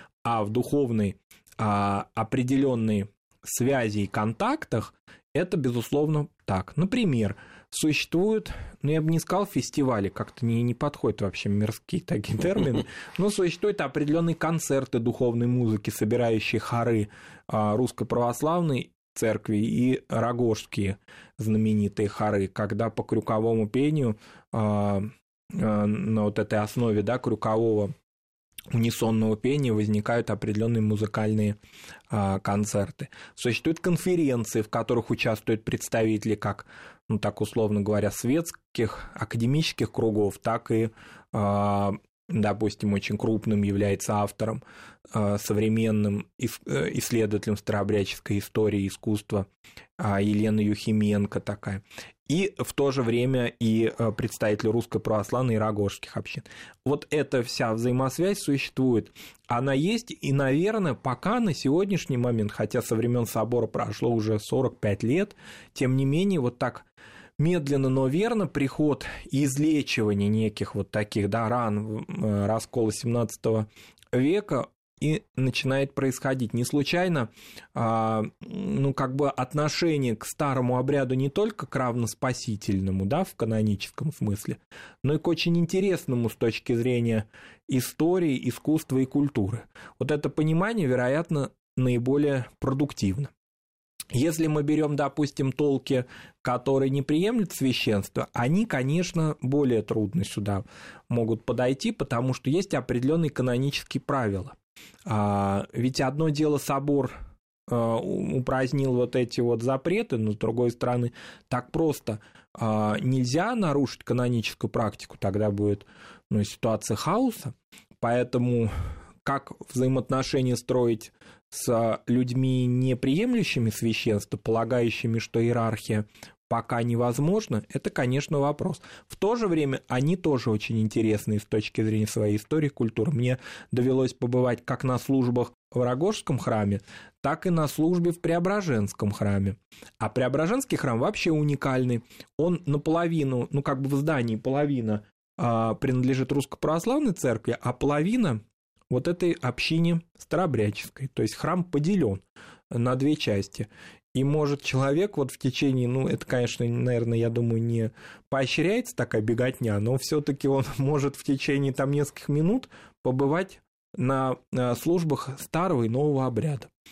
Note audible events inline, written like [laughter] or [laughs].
а в духовной а, определенной связи и контактах, это, безусловно, так. Например, существуют, ну, я бы не сказал фестивали, как-то не, не подходят вообще мирские такие термины, [laughs] но существуют определенные концерты духовной музыки, собирающие хоры а, русской православной церкви и рогожские знаменитые хоры, когда по крюковому пению а, а, на вот этой основе, да, крюкового унисонного пения возникают определенные музыкальные а, концерты. Существуют конференции, в которых участвуют представители как, ну так условно говоря, светских, академических кругов, так и а, допустим, очень крупным является автором, а, современным э, исследователем старообрядческой истории искусства Елена Юхименко такая и в то же время и э, представители русской православной и рогожских общин. Вот эта вся взаимосвязь существует. Она есть, и, наверное, пока на сегодняшний момент, хотя со времен собора прошло уже 45 лет, тем не менее, вот так медленно, но верно приход и излечивание неких вот таких да, ран э, раскола 17 века и начинает происходить. Не случайно, а, ну, как бы отношение к старому обряду не только к равноспасительному, да, в каноническом смысле, но и к очень интересному с точки зрения истории, искусства и культуры. Вот это понимание, вероятно, наиболее продуктивно. Если мы берем, допустим, толки, которые не приемлют священство, они, конечно, более трудно сюда могут подойти, потому что есть определенные канонические правила – а, ведь одно дело собор а, упразднил вот эти вот запреты, но с другой стороны, так просто а, нельзя нарушить каноническую практику, тогда будет ну, ситуация хаоса. Поэтому как взаимоотношения строить с людьми, не приемлющими священство, полагающими, что иерархия пока невозможно, это, конечно, вопрос. В то же время они тоже очень интересные с точки зрения своей истории культуры. Мне довелось побывать как на службах в Рогожском храме, так и на службе в Преображенском храме. А Преображенский храм вообще уникальный. Он наполовину, ну как бы в здании половина а, принадлежит Русской Православной Церкви, а половина вот этой общине Старобряческой. То есть храм поделен на две части. И может человек вот в течение, ну, это, конечно, наверное, я думаю, не поощряется такая беготня, но все-таки он [laughs] может в течение там нескольких минут побывать на службах старого и нового обряда.